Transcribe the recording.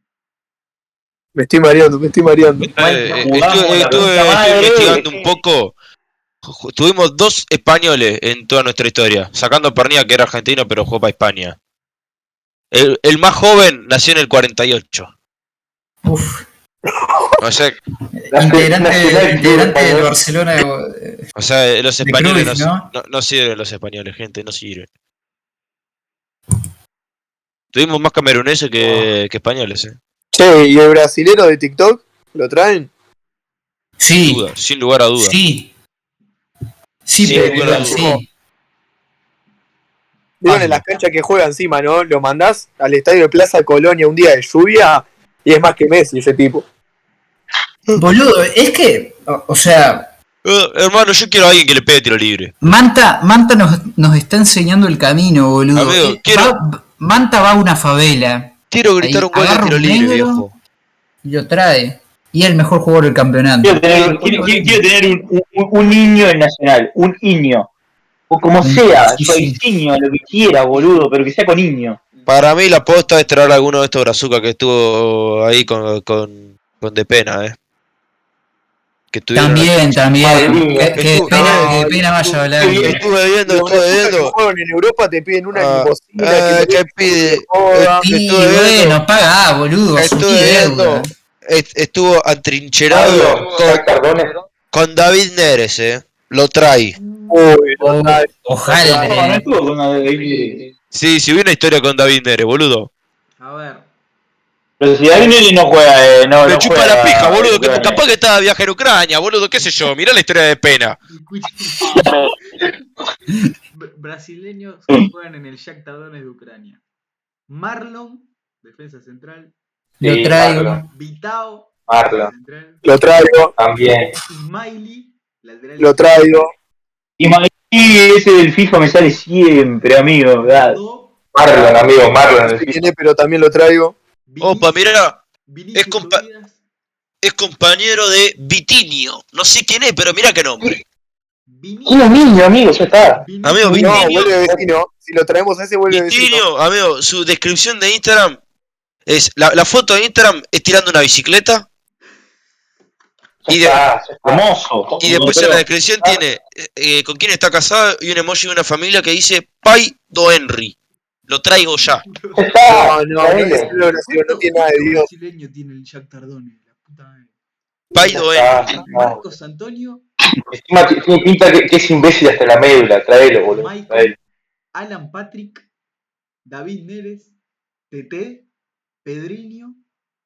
Me estoy mareando, me estoy mareando. eh, eh, Jugamos estuve- la estuve- puta madre. estuve investigando un poco. Ju- Tuvimos dos españoles en toda nuestra historia, sacando a Pernilla que era argentino pero jugó para España. El, el más joven nació en el 48. Uf, O sea, Integrante, Nacional Club integrante del Español. Barcelona. eh, o sea, eh, los De españoles Cruyff, no, ¿no? no- no sirven los españoles, gente, no sirven. Tuvimos más cameruneses que, que españoles, eh. Che, ¿y el brasilero de TikTok? ¿Lo traen? Sí, Duda, sin lugar a dudas. sí. Sí, Sí, pero duda. sí. Digo, Ah, en las canchas que juega encima, ¿no? Lo mandás al estadio de Plaza Colonia un día de lluvia y es más que Messi ese tipo. Boludo, es que, o, o sea, Eh, hermano, yo quiero a alguien que le pegue tiro libre. Manta, Manta nos, nos está enseñando el camino, boludo. Amigo, Eh, quiero- va- Manta va a una favela, Quiero gritar Ahí, un gol de agarra tiro un libre, negro. viejo. lo trae y es el mejor jugador del campeonato. Quiero tener, quiero- quiero- quiero tener un, un, un niño en Nacional, un niño. O como Sí, sea, sí, soy niño, lo que quiera, boludo, pero que sea con niño. Para mí la posta es traer a alguno de estos brazucas que estuvo ahí con, con, con De Pena, eh. Que estuvieron- También, Madre también. mía, Que, que tú- pena, no, que pena vaya a hablar. Estuve, estuve viendo, Los estuve brazucas que viendo. juegan en Europa te piden una Ah, limosina, eh, que te que pide. joda. que Sí, estuve viendo. bueno, paga, boludo. Estuve asumí viendo. deuda. est- Estuvo atrincherado Pablo, con, Jack Cardone. con David Neres, eh. Lo trae. Uy, no, O- dale. No, no ojalá. eh, estuvo con una de- Sí, si hubo una historia con David Neres, boludo. A ver, Pero si David Nelly no juega, eh, no, Me no chupa juega, la pija, boludo. Que Ucrania. capaz que estaba de viaje en Ucrania, boludo. ¿Qué sé yo? Mirá la historia de Pena. escuchen. Br- Brasileños que juegan en el Jack Tardones de Ucrania. Marlon, defensa central. Lo Sí, traigo. Marlon. Vitao, defensa Marlon, central. lo traigo, también. Ismaili, lateral. lo traigo. Y Magui, ese del FIFA me sale siempre, amigo. ¿verdad? izquierdo. Marlon, amigo, Marlon. No sé el quién es, pero también lo traigo. Vinicius- Opa, mirá. Vinicius es compa- Juniors, Es compañero de Vitinio. No sé quién es, pero mirá qué nombre. Vinicius- Uno niño, amigo, ya está. Vinicius- Amigo, No, Vitinho. vuelve vecino. Si lo traemos a ese, vuelve vecino. Vitinio, amigo, su descripción de Instagram es. La, la foto de Instagram es tirando una bicicleta. Ya Y de- está, ya está. Hermoso. Y después en la descripción tiene eh, eh, con quién está casado y un emoji de una familia que dice Pai do Henry. Lo traigo ya. Ya está. No, no, no, Ahí. es el brasileño, no tiene nada de ¿Cuánto Dios. brasileño tiene el Jack Tardones? La puta madre. Pai do Ya Henry. está, ya está. Marcos Antonio, Encima t- tiene pinta que, que es imbécil hasta la médula. Traelo, boludo. Michael. traelo. Alan Patrick, David Neres, TT, Pedrinho,